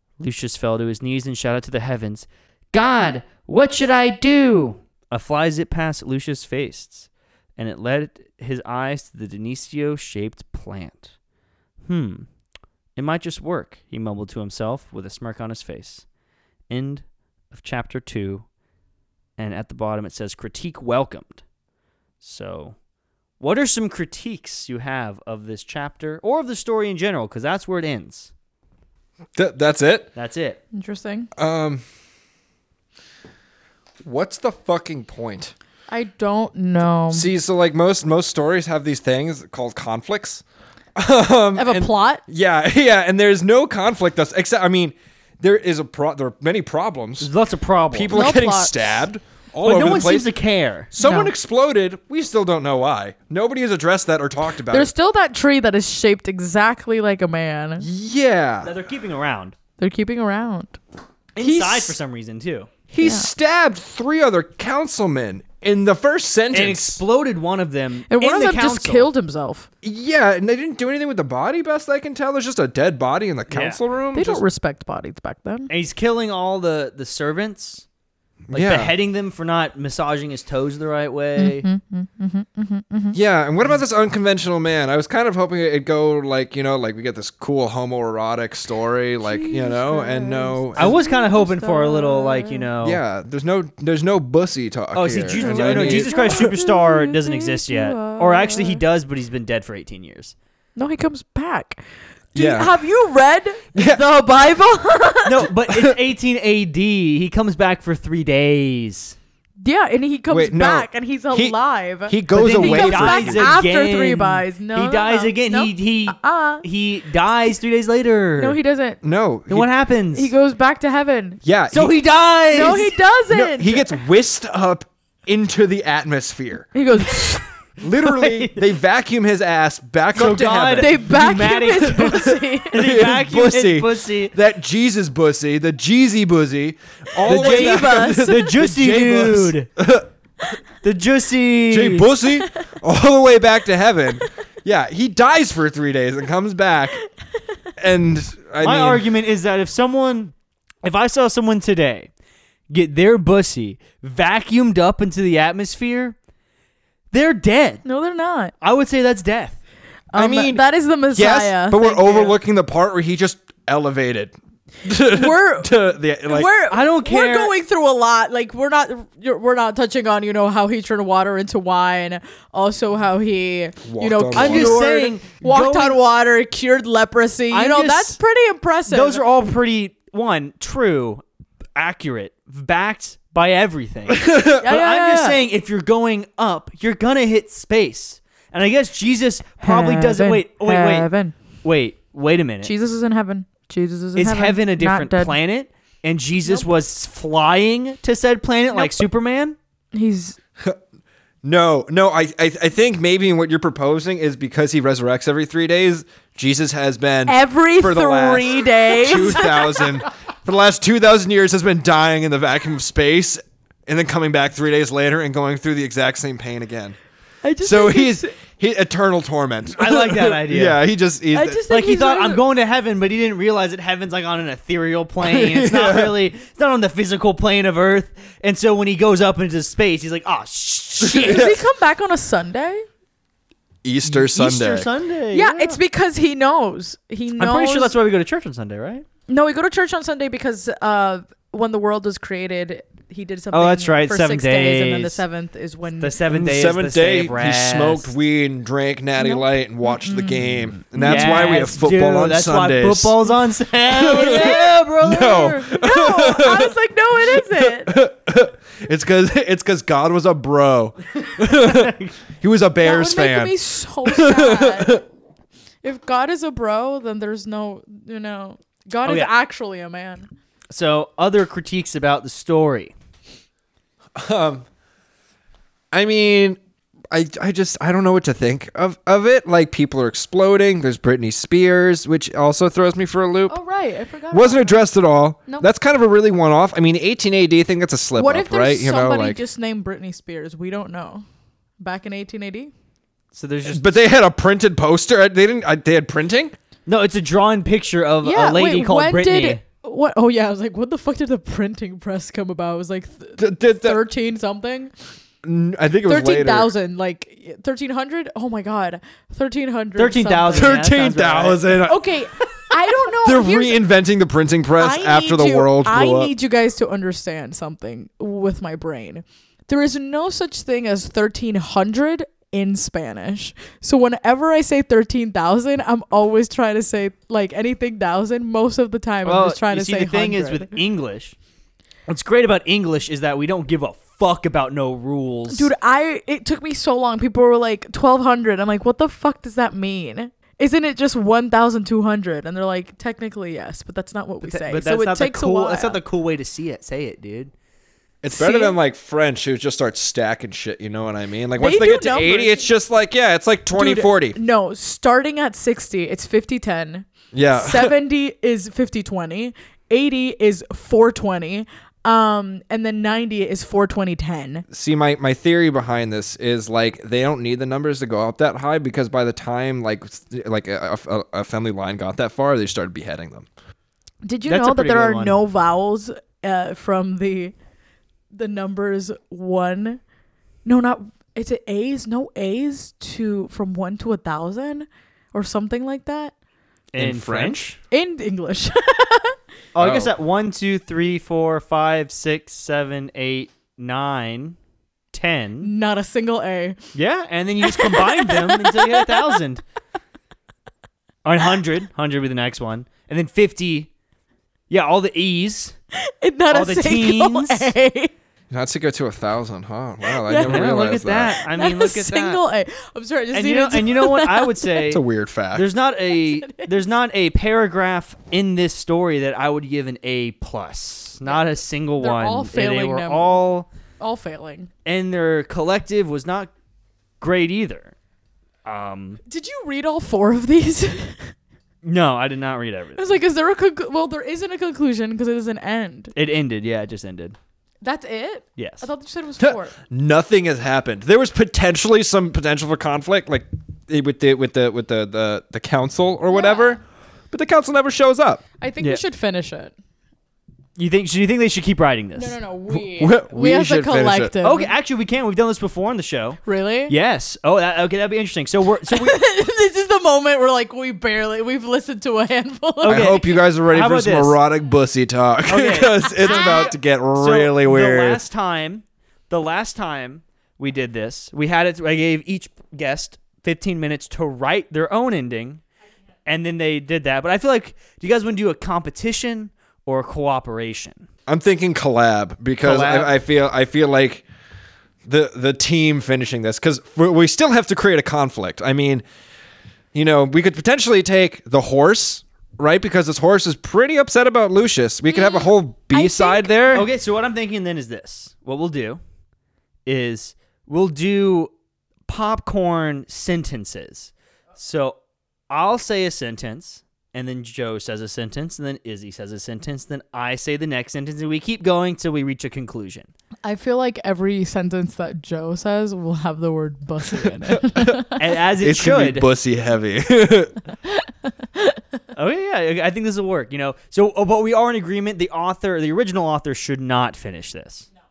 Lucius fell to his knees and shouted to the heavens, God, what should I do? A fly zipped past Lucius' face, and it led his eyes to the Denisio shaped plant. Hmm, it might just work, he mumbled to himself with a smirk on his face. End of chapter two. And at the bottom it says critique welcomed. So, what are some critiques you have of this chapter or of the story in general? Because that's where it ends. Th- that's it. That's it. Interesting. Um, what's the fucking point? I don't know. See, so like most most stories have these things called conflicts. Um, I have a plot. Yeah, yeah, and there's no conflict. Thus, except I mean, there is a pro. There are many problems. There's lots of problems. People No are getting plots. stabbed all but over no the one place. seems to care. Someone No. exploded. We still don't know why. Nobody has addressed that or talked about There's it. still that tree that is shaped exactly like a man. That Yeah, they're keeping around. They're keeping around. Inside He's- for some reason, too. he stabbed three other councilmen in the first sentence. And exploded one of them. And one in of the them just council. killed himself. yeah, and they didn't do anything with the body. Best I can tell, there's just a dead body in the council room. They just, don't respect bodies back then. And he's killing all the, the servants. Like Yeah. beheading them for not massaging his toes the right way. Mm-hmm. Yeah, and what about this unconventional man? I was kind of hoping it'd go like you know, like we get this cool homoerotic story, like you know, and no, I was kind of hoping for a little, like, you know. yeah. There's no, there's no bussy talk. Oh, see, here, Jesus, and no, I no, need- Jesus Christ Superstar doesn't exist yet. Or actually, he does, but he's been dead for 18 years. No, he comes back. Do Yeah. you, have you read the Bible? No, but it's 18 AD. He comes back for three days. yeah, and he comes Wait, no. back and he's He- alive. He But goes then away comes for back three out. after three buys. No, he no, dies no. again. He Nope. he Uh-uh. he dies three days later. no, he doesn't. No, Then what happens? He goes back to heaven. Yeah, so he, dies. No, he doesn't. no, he gets whisked up into the atmosphere. He goes. Literally, they vacuum his ass back So up to God- heaven. they back him Pneumatic- his pussy. They vacuum his pussy. that Jesus bussy, the Jeezy bussy, all the way down- J-bus. The juicy J-bus. dude. the juicy. Jay Bussy all the way back to heaven. Yeah, he dies for three days and comes back. And I My mean, argument is that if someone, if I saw someone today get their bussy vacuumed up into the atmosphere, they're dead. No, they're not. I would say that's death. I Um, mean, that is the Messiah. yes, but we're Thank you. overlooking the part where he just elevated. We're- to the like. we're I don't care. We're going through a lot. Like we're not you're, we're not touching on you know how he turned water into wine, also how he you Walked know on cured, water. I'm just saying, walked going- on water, cured leprosy. You I'm know just- that's pretty impressive. Those are all pretty one true, accurate, backed by everything. but Yeah, yeah, I'm just yeah. saying, if you're going up, you're gonna hit space. And I guess Jesus probably doesn't. Heaven, Wait, wait, wait, heaven. wait, wait a minute. Jesus is in heaven. Jesus is in is heaven. heaven a not different dead. planet? And Jesus was flying to said planet like Superman. He's no, no. I, I I think maybe what you're proposing is because he resurrects every three days. Jesus has been every for the three last two days. thousand for the last two thousand years has been dying in the vacuum of space, and then coming back three days later and going through the exact same pain again. I just So think he's he eternal torment. I like that idea. yeah, he just he's I just Like he he's thought one of I'm the- going to heaven, but he didn't realize that heaven's like on an ethereal plane. It's not really, it's not on the physical plane of Earth. And so when he goes up into space, he's like, oh shit, Does he come back on a Sunday? Easter Sunday. Easter Sunday. Yeah, it's because he knows. He knows. I'm pretty sure that's why we go to church on Sunday, right? No, we go to church on Sunday because uh, when the world was created, he did something. Oh, that's right, For seven six days. and then the days. seventh is when The seventh day. Seventh is the day. day, of he smoked rest. weed and drank Natty Light and watched the game, and that's why we have Yes, football dude, on that's Sundays. Why football's on Sunday. yeah, brother. no. I was like, no, it isn't. It's because it's because God was a bro. he was a Bears that would fan. make me so sad. if God is a bro, then there's no, you know, God Oh, is yeah. actually a man. So other critiques about the story. I mean, I, I just I don't know what to think of of it. Like people are exploding. There's Britney Spears, which also throws me for a loop. Oh right, I forgot. Wasn't addressed at all. Nope. That's kind of a really one off. I mean, 18 AD thing. That's a slip what up, if there's right? somebody just named Britney Spears? We don't know. Back in 1880. So there's just But they had a printed poster. I- They didn't. I- They had printing. no. It's a drawn picture of Yeah, a lady wait, called when Brittany. Did, what? Oh yeah, I was like, what the fuck did the printing press come about? It was like th- Th- th- th- thirteen something, n- I think it was thirteen later. thousand, like thirteen hundred. Oh my god, thirteen hundred. 13,000. Yeah, that sounds Thirteen thousand. Okay, I don't know. They're Here's- reinventing the printing press I after need the you- world I blew up. need you guys to understand something with my brain. There is no such thing as 1300 in Spanish. So whenever I say 13,000, I'm always trying to say like anything thousand. Most of the time, Well, I'm just trying you to see, say the thing is 100. with English. What's great about English is that we don't give a fuck about no rules, Dude, I it took me so long. People were like 1200. I'm like, what the fuck does that mean? Isn't it just 1200? And they're like, technically yes, but that's not what we Th- say. but that's so it not takes the cool. a while. That's not the cool way to see it. Say it, dude. It's See? better than like French, who just starts stacking shit. You know what I mean? Like once They they, do get to numbers. eighty, it's just like yeah, it's like twenty Dude, uh, forty. No, starting at 60, it's 50 10. Yeah. 70 is 50 20. 80 is 420. Um, and then 90 is 420 10. See, my my theory behind this is like they don't need the numbers to go up that high because by the time like s- like a, a, a family line got that far, they started beheading them. Did you That's a know that pretty there good are one. no vowels uh, from the the numbers one? No, not it's a A's, no A's to from one to a thousand or something like that In, French? in English. Oh, I guess Oh. that one, two, three, four, five, six, seven, eight, nine, ten. not a single A. Yeah, and then you just combine them until you get a thousand. Or a hundred. Hundred would be the next one, and then fifty. Yeah, all the E's. It not All a the single teens. A. Not to go to a thousand, huh? Wow, I Yeah. never Yeah, realized look at that. I Not mean, look a at single that. A. I'm sorry, I just And you needed know, to- and you know what I would say. It's a weird fact. There's not a there's not a paragraph in this story that I would give an A plus. Not a single They're one. all And They failing were numbers. all all failing. and their collective was not great either. Um, Did you read all four of these? I no, I did not read everything. was like, is there a conclu- well? There isn't a conclusion because it doesn't end. It ended. Yeah, it just ended. That's it. Yes. I thought you said it was four. Nothing has happened. There was potentially some potential for conflict, like eh, with the with the with the the, the council or whatever, but the council never shows up. I think Yeah. we should finish it. You think? Do you think they should keep writing this? No, no, no. We We- we, we as a should finish it. collective. Okay, actually, we can. We've done this before on the show. Really? Yes. Oh, that, okay. That'd be interesting. So we're so we. this is the moment where like we barely we've listened to a handful. Of Okay. I hope you guys are ready How for about some this? erotic bussy talk Okay. because Ah. it's about to get So really The weird. last time, the last time we did this, we had it. I gave each guest 15 minutes to write their own ending, and then they did that. But I feel like, do you guys want to do a competition or a cooperation? I'm thinking collab because Collab? I, I feel I feel like the the team finishing this because we still have to create a conflict. I mean, you know, we could potentially take the horse. Right, because this horse is pretty upset about Lucius. We could have a Mm, whole B side there. Okay, so what I'm thinking then is this: what we'll do is we'll do popcorn sentences. So I'll say a sentence, and then Joe says a sentence, and then Izzy says a sentence, then I say the next sentence, and we keep going till we reach a conclusion. I feel like every sentence that Joe says will have the word bussy in it. And as it It's gonna should. be bussy heavy. oh yeah, yeah, I think this will work. You know. So, oh, but we are in agreement. The author, the original author, should not finish this.